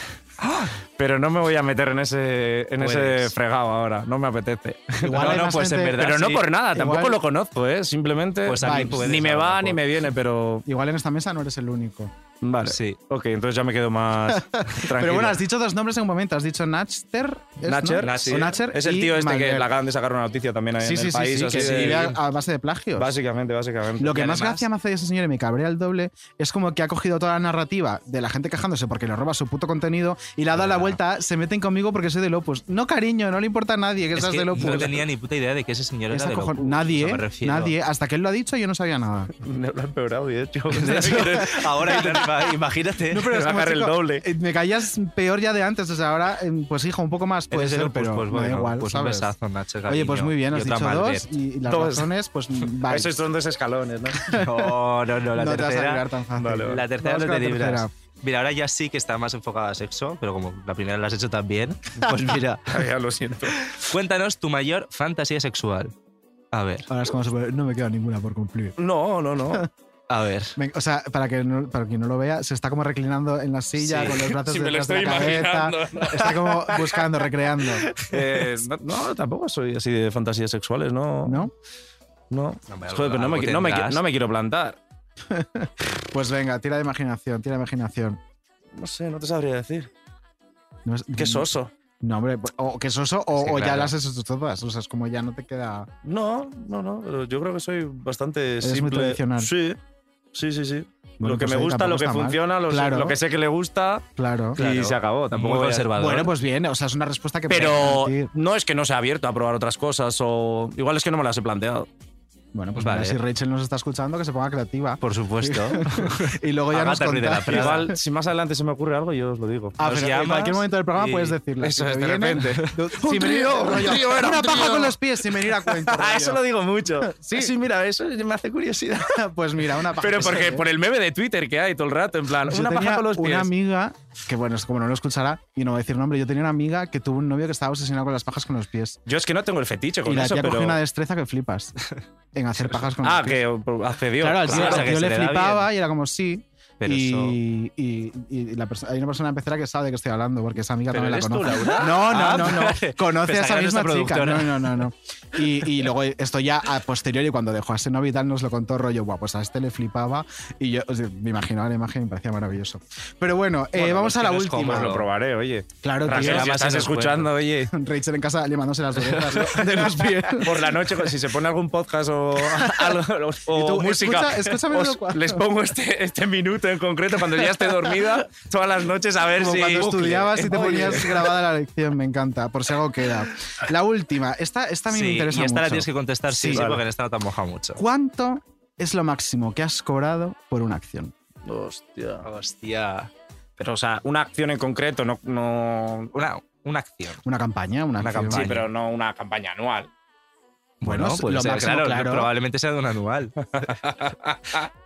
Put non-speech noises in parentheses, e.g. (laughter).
Pero no me voy a meter en ese, en ese Puedes. fregado ahora. No me apetece. Igual No, hay no, más pues en (laughs) gente- verdad Pero no sí. por nada, tampoco Igual- lo conozco, ¿eh? Simplemente. Pues a mí puedes, ni me a lo va mejor. ni me viene, pero. Igual en esta mesa no eres el único. Vale. Sí. Ok, entonces ya me quedo más tranquilo. Pero bueno, has dicho dos nombres en un momento. Has dicho Natcher. (laughs) ¿es, Nacher, no? sí. O Natcher es el y tío este que Malver. le acaban de sacar una noticia también ahí Sí, en sí, el sí, país. sí, así que se de- vive a, a base de plagios. Básicamente, básicamente. Lo que más gracia me hace de ese señor y me cabrea el doble es como que ha cogido toda la narrativa de la gente quejándose porque le roba su puto contenido y le ha dado la vuelta, a, se meten conmigo porque soy de Opus. No, cariño, no le importa a nadie que Es seas que de Opus. no tenía ni puta idea de que ese señor Es era de acojo- Opus, o nadie, sea, me eh, refiero. (laughs) nadie. Hasta que él lo ha dicho, yo no sabía (laughs) nada. Lo ha empeorado, de hecho. (laughs) Ahora, imag- imagínate. No, pero es Va a como, caer chico, eh, Me callas peor ya de antes. O sea, ahora, eh, pues hijo, un poco más puede Eres de ser, Opus, pero pues me da bueno, igual, pues un ¿sabes? besazo, Nacho, Oye, pues cariño, muy bien, y has otra dicho Malbert. dos y, y las Dos. razones, (laughs) pues vale. Esos son dos escalones, ¿no? (laughs) No, no, no. La No te vas a tercera. librar tan fácil. Vale, vale. La tercera Vamos no con te la libras. tercera. Mira, ahora ya sí que está más enfocada a sexo, pero como la primera la has hecho (laughs) también, pues mira. ya lo siento. Cuéntanos tu mayor fantasía sexual. A ver. Ahora es como super- no me queda ninguna por cumplir. No, (laughs) no, no. A ver. Me- O sea, para, que no- para quien no lo vea, se está como reclinando en la silla Sí. con los brazos (laughs) Sí, me lo detrás de la estoy cabeza. imaginando. Está (laughs) como buscando, recreando. Eh, no, no, tampoco soy así de fantasías sexuales, ¿no? ¿No? No. Hombre, Joder, pero no me, algo qui- no me qui- tendrás. no me quiero plantar. Pues venga, tira de imaginación, tira de imaginación. No sé, no te sabría decir. No es- Qué soso. No, hombre, pues, o que soso o, Sí, o ya claro. las has hecho todas. O sea, es como ya no te queda. No, no, no. pero Yo creo que soy bastante Eres muy simple. tradicional. Sí, sí, sí, sí. Bueno, lo que pues me ahí gusta, tampoco lo que está mal. funciona, lo, sé- Claro. lo que sé que le gusta. Claro. Y se acabó. Tampoco voy a- Bueno, pues bien, o sea, es una respuesta que. Pero puedes no es que no sea abierto a probar otras cosas o igual es que no me las he planteado. Bueno, pues Vale. mira, si Rachel nos está escuchando, que se ponga creativa. Por supuesto. y luego ya nos Agatha Ruiz de la contáis. Prada. (laughs) Igual, (laughs) si más adelante se me ocurre algo, yo os lo digo. Ah, Nos pero en llamas cualquier momento del programa y- puedes decirle. Eso Si es, te de vienen- repente. (laughs) Si me- rollo, Una paja con los pies sin venir a cuento. (laughs) Ah, eso lo digo (laughs) mucho. Sí. Sí, mira, eso me hace curiosidad. (laughs) pues mira, una paja. (laughs) Pero que porque se- Pues por el meme de Twitter que hay todo el rato, en plan, Yo una tenía paja con los pies. Una amiga, que bueno, es como no lo escuchará y no voy a decir nombre, yo tenía una amiga que tuvo un novio que estaba obsesionado con las pajas con los pies. Yo es que no tengo el fetiche Y con la eso, tía pero... cogió una destreza que (laughs) flipas en hacer pajas con Ah, los pies. que accedió. Claro, al tío- o sea, que yo se le da bien. flipaba y era como sí. Pero y, eso- y- y la perso- hay una persona en pecera que sabe de qué estoy hablando, porque esa amiga ¿Pero también la eres tú, conoce. Laura? No, no, Ah, no, no. vale. Conoce a (laughs) Pensaba esa que era misma nuestra chica. No, no, productora. no, no. Y, y luego esto ya a posteriori, cuando dejó a ese novio y tal, nos lo contó rollo, Buah, pues a este le flipaba. Y yo o sea, me imaginaba la imagen y me parecía maravilloso. Pero bueno, eh, Bueno, vamos pues a la tienes como, última. Lo probaré, oye. Claro, tío. Raquel, si estás escuchando, oye. Rachel en casa llamándose las orejas (laughs) ¿no? de los pies. Por la noche, si se pone algún podcast o, (laughs) algo- o Y tú, música, escucha- escúchame os- uno cuando- les pongo este, este minuto en concreto cuando ya (laughs) esté dormida todas las noches a ver Como si. cuando estudiabas y te Oye. ponías grabada la lección, me encanta, por si algo queda. La última, esta, esta a mí me Sí, y interesa esta la mucho. tienes que contestar sí, sí, Vale. porque en esta no te han mojado mucho. ¿Cuánto es lo máximo que has cobrado por una acción? Hostia. Hostia. Pero, o sea, una acción en concreto, no. no... Una, una acción. Una campaña, una, Una acción. campaña. Sí, pero no una campaña anual. Bueno, No, puede lo ser, máximo, pues claro, claro. probablemente sea de un anual.